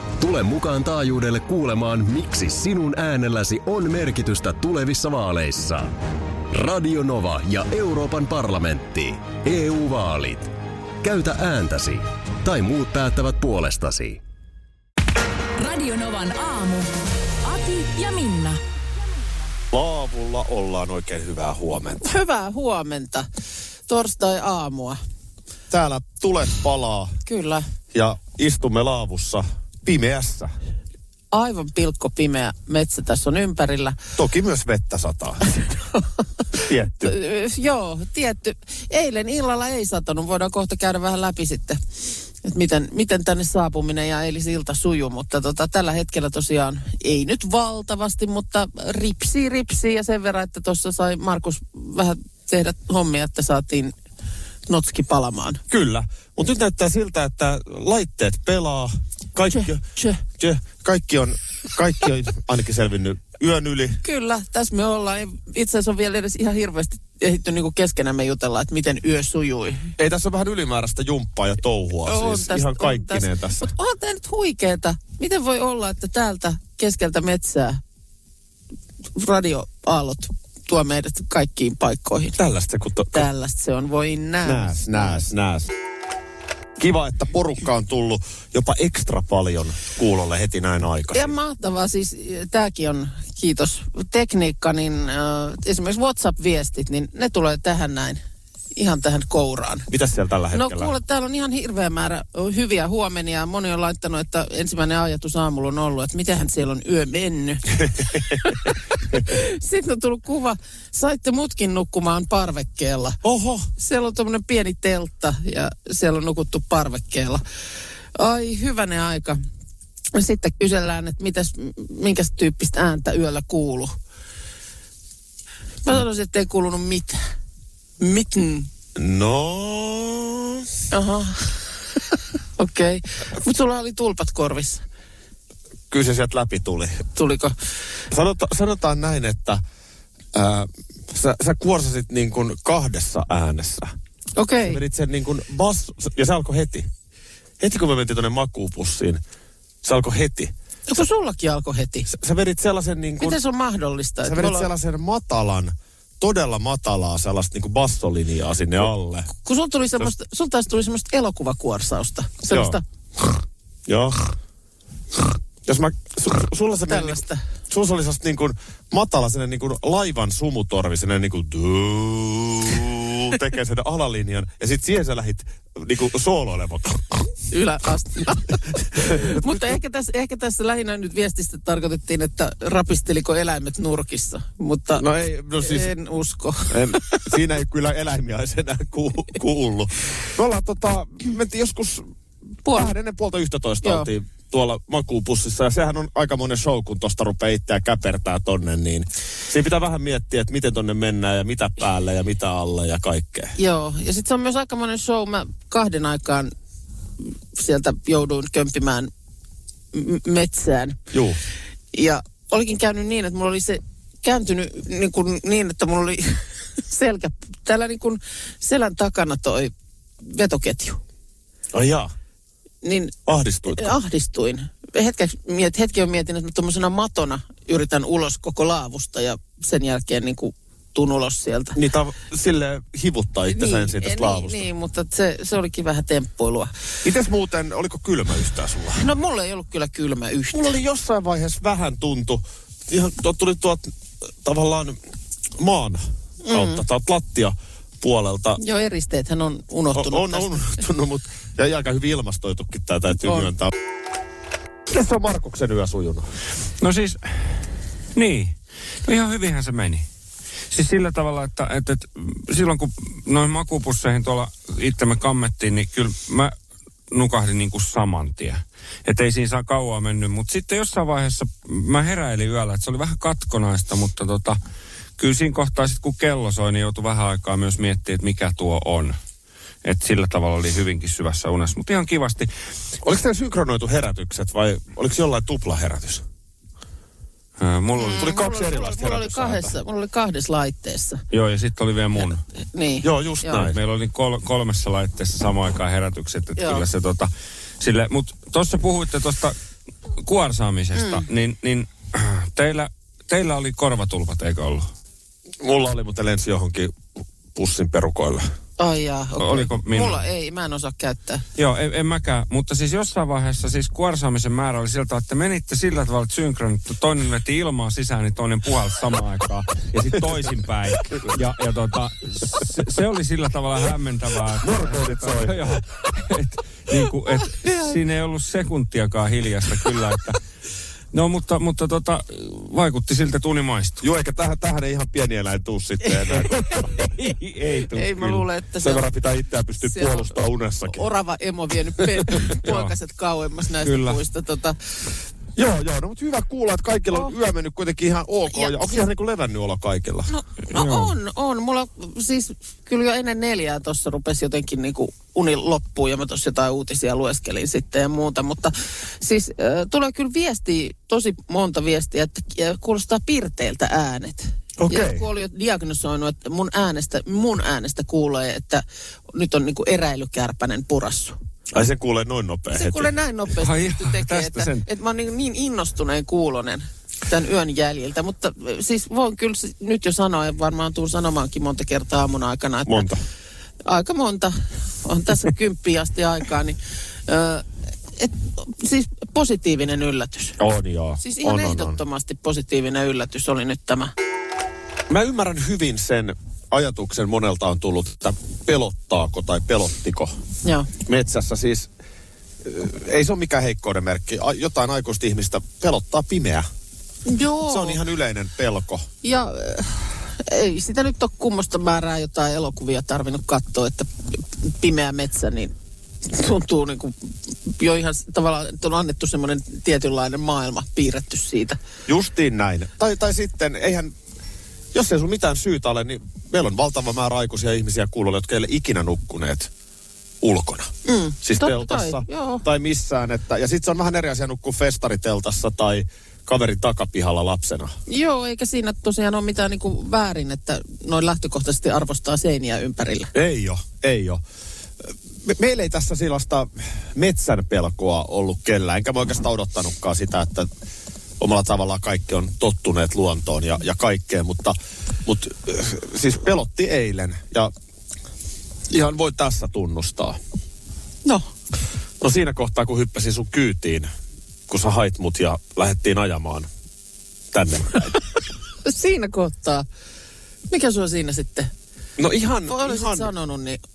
Tule mukaan taajuudelle kuulemaan, miksi sinun äänelläsi on merkitystä tulevissa vaaleissa. Radio Nova ja Euroopan parlamentti. EU-vaalit. Käytä ääntäsi. Tai muut päättävät puolestasi. Radionovan aamu. Ati ja Minna. Laavulla ollaan oikein hyvää huomenta. Hyvää huomenta. Torstai-aamua. Täällä tulet palaa Kyllä. ja istumme laavussa pimeässä. Aivan pilkko pimeä metsä tässä on ympärillä. Toki myös vettä sataa. Tietty. Ö, Joo, tietty. Eilen illalla ei satanut. Voidaan kohta käydä vähän läpi sitten, että miten, miten tänne saapuminen ja eilisilta sujuu. Mutta tota, tällä hetkellä tosiaan ei nyt valtavasti, mutta ripsii ripsii. Ja sen verran, että tuossa sai Markus vähän tehdä hommia, että saatiin notski palamaan. Kyllä, mutta nyt näyttää siltä, että laitteet pelaa. Kaikki, Tjö, tjö. tjö, kaikki, on, kaikki on ainakin selvinnyt yön yli. Kyllä, tässä me ollaan. Ei- Itse asiassa on vielä edes ihan hirveästi ehditty niinku keskenämme jutella, että miten yö sujui. Ei tässä ole vähän ylimääräistä jumppaa ja touhua, siis ihan kaikkineen tässä. Mutta onhan tämä nyt huikeeta. Miten voi olla, että täältä keskeltä metsää radioaallot tuo meidät kaikkiin paikkoihin? Tällaista se kun to, Tällaista se on, voi nähdä. Nääs, nääs, nääs. Kiva, että porukka on tullut jopa ekstra paljon kuulolle heti näin Ja aikaisin. mahtavaa, siis tämäkin on, kiitos, tekniikka, niin äh, esimerkiksi WhatsApp-viestit, niin ne tulee tähän näin, ihan tähän kouraan. Mitäs siellä tällä No hetkellä? kuule, täällä on ihan hirveä määrä ö, hyviä huomenia. Moni on laittanut, että ensimmäinen ajatus aamulla on ollut, että mitähän siellä on yö mennyt. Sitten on tullut kuva, saitte mutkin nukkumaan parvekkeella. Oho, Siellä on tuommoinen pieni teltta ja siellä on nukuttu parvekkeella. Ai hyvänen aika. Sitten kysellään, että mitäs, minkä tyyppistä ääntä yöllä kuuluu. Mä sanoisin, että ei kuulunut mitään. Mitten? no... Aha. Okei. Okay. Mutta sulla oli tulpat korvissa. Kyllä se sieltä läpi tuli. Tuliko? Sanota, sanotaan näin, että ää, sä, sä kuorsasit niin kuin kahdessa äänessä. Okei. Sä Okay. Menit sen niin kuin bas... Ja se alkoi heti. Heti kun me mentiin tuonne makuupussiin, se alkoi heti. No Kun sullakin alkoi heti. Sä, sä vedit sellaisen niin kuin... Miten se on mahdollista? Sä että vedit mulla- sellaisen matalan, todella matalaa sellaista niin bassolinjaa sinne alle. Kun sulla tuli semmoista, sulla taas tuli semmoista elokuvakuorsausta. Semmoista Joo. Jos mä, su, sulla se meni, tällaista. sulla se oli sellaista niin kuin matala sinne niin kuin laivan sumutorvi, sinne niin kuin duu, tekee sen alalinjan. Ja sit siihen sä lähit niin kuin sooloilemaan. yläasteella. Mutta ehkä tässä, ehkä tässä lähinnä nyt viestistä tarkoitettiin, että rapisteliko eläimet nurkissa. Mutta No ei, no siis- en usko. En, siinä ei kyllä eläimiä olisi enää ku, kuullut. Me ollaan tota, mentiin joskus Puoli. Vähän ennen puolta yhtätoista Joo. oltiin tuolla makuupussissa ja sehän on aikamoinen show, kun tosta rupeaa itseä käpertää tonne, niin siinä pitää vähän miettiä, että miten tonne mennään ja mitä päälle ja mitä alle ja kaikkea. Joo, ja sitten se on myös aikamoinen show. Mä kahden aikaan sieltä jouduin kömpimään m- metsään. Juu. Ja olikin käynyt niin, että mulla oli se kääntynyt niin, kuin niin että mulla oli selkä, täällä niin kuin selän takana toi vetoketju. Ai jaa, Niin ahdistuitko? ahdistuin. Hetkeksi, miet, hetki on mietin, että mä tuommoisena matona yritän ulos koko laavusta ja sen jälkeen niin kuin tuun ulos sieltä. Niin tav- sille hivuttaa itse sen siitä niin, laavusta. niin, mutta se, se olikin vähän temppuilua. Mites muuten, oliko kylmä yhtään sulla? No mulla ei ollut kyllä kylmä yhtään. Mulla oli jossain vaiheessa vähän tuntu, ihan tuo tuli tuolta tavallaan maan Mm-hmm. kautta, mm. tuolta lattia puolelta. Joo, eristeethän on unohtunut on, on, tästä. on unohtunut, mutta ja aika hyvin ilmastoitukin tämä täytyy On. myöntää. Miten se on Markuksen yö sujunut? No siis, niin. No ihan hyvinhän se meni. Siis sillä tavalla, että, että, että silloin kun noin makupusseihin tuolla itsemme kammettiin, niin kyllä mä nukahdin niin kuin saman tien. Että ei siinä saa kauaa mennyt, mutta sitten jossain vaiheessa mä heräilin yöllä, että se oli vähän katkonaista, mutta tota, kyllä siinä kohtaa sitten kun kello soi, niin joutui vähän aikaa myös miettimään, että mikä tuo on. Että sillä tavalla oli hyvinkin syvässä unessa, mutta ihan kivasti. Oliko teillä synkronoitu herätykset vai oliko jollain tuplaherätys? Ää, Äh, Mulla oli... Tuli kaksi Mulla, erilaista mulla, oli herätysääntä. kahdessa, mulla oli kahdessa laitteessa. Joo, ja sitten oli vielä mun. Niin. Joo, just Joo. näin. Meillä oli kol- kolmessa laitteessa samaan aikaan herätykset, että Joo. kyllä se tota, sille, mutta tuossa puhuitte tuosta kuorsaamisesta, mm. niin, niin teillä, teillä oli korvatulpat, eikö ollut? Mulla oli, mutta lensi johonkin pussin perukoille. Ai jaa, okei. Oliko minulla? Mulla ei, mä en osaa käyttää. Joo, en, en mäkään. Mutta siis jossain vaiheessa siis kuorsaamisen määrä oli siltä, että menitte sillä tavalla, että synkron, että toinen veti ilmaa sisään, niin toinen puhalsi samaan aikaan. Ja sitten toisinpäin. Ja, ja tota, se, se, oli sillä tavalla hämmentävää. että- Norkoidit soi. Joo, joo. et, niin kuin, et, siinä ei ollut sekuntiakaan hiljasta kyllä, että... No, mutta, mutta tota, vaikutti siltä, että uni maistui. Joo, eikä tähän, tähän ei ihan pieni eläin tuu sitten enää. Ei, ei, tuu Ei mä kyllä. luulen, että se Sen on verran pitää itseään pystyä Se on- puolustamaan unessakin. orava emo vienyt pe- poikaset kauemmas näistä Kyllä. puista. Tota, Joo, joo, no mutta hyvä kuulla, että kaikilla on yö mennyt kuitenkin ihan ok. Ja, Oh. Ja- ja onko ihan niin kuin levännyt olo kaikilla? No, no on, on. Mulla siis kyllä jo ennen neljää tuossa rupesi jotenkin niinku uni loppuun ja mä tuossa jotain uutisia lueskelin sitten ja muuta. Mutta siis äh, tulee kyllä viesti, tosi monta viestiä, että äh, kuulostaa pirteiltä äänet. Okei. Ja kun oli jo diagnosoinut, että mun äänestä, mun äänestä kuulee, että nyt on niinku eräilykärpänen purassu. Ai se kuulee noin nopea Se heti. kuulee näin nopeasti Ai Ai, jaa, tekee, tästä että, sen. että mä oon niin, niin innostuneen kuulonen tämän yön jäljiltä. Mutta äh, siis voin kyllä si- nyt jo sanoa, ja varmaan tuun sanomaankin monta kertaa aamun aikana. Että Monta. Aika monta. On tässä kymppiä asti aikaa. Niin, ö, et, siis positiivinen yllätys. On joo. Siis ihan on, on, on. ehdottomasti positiivinen yllätys oli nyt tämä. Mä ymmärrän hyvin sen ajatuksen monelta on tullut, että pelottaako tai pelottiko Joo. metsässä siis. ö, Ei se ole mikään heikkouden merkki. A- Jotain aikuista ihmistä pelottaa pimeä. Joo. Se on ihan yleinen pelko. Ja äh, ei sitä nyt ole kummosta määrää jotain elokuvia tarvinnut katsoa, että pimeä metsä, niin tuntuu niin kuin jo ihan s- tavallaan, että on annettu semmoinen tietynlainen maailma piirretty siitä. Justiin näin. Tai, tai sitten, eihän, jos ei sun mitään syytä ole, niin meillä on valtava määrä aikuisia ihmisiä kuulolla, jotka ei ole ikinä nukkuneet ulkona. Mm, siis totta teltassa kai, joo. tai missään. Että, ja sitten se on vähän eri asia nukkua festariteltassa tai kaverin takapihalla lapsena. Joo, eikä siinä tosiaan ole mitään niin kuin väärin, että noin lähtökohtaisesti arvostaa seiniä ympärillä. Ei ole, ei ole. Me, meillä ei tässä sellaista metsän pelkoa ollut kellään, enkä mä oikeastaan odottanutkaan sitä, että omalla tavallaan kaikki on tottuneet luontoon ja, ja kaikkeen, mutta, mutta äh, siis pelotti eilen ja ihan voi tässä tunnustaa. No, No siinä kohtaa, kun hyppäsin sun kyytiin, kun sä hait mut ja lähdettiin ajamaan tänne. siinä kohtaa. Mikä sua siinä sitten? No ihan, Olisit ihan sanonut, niin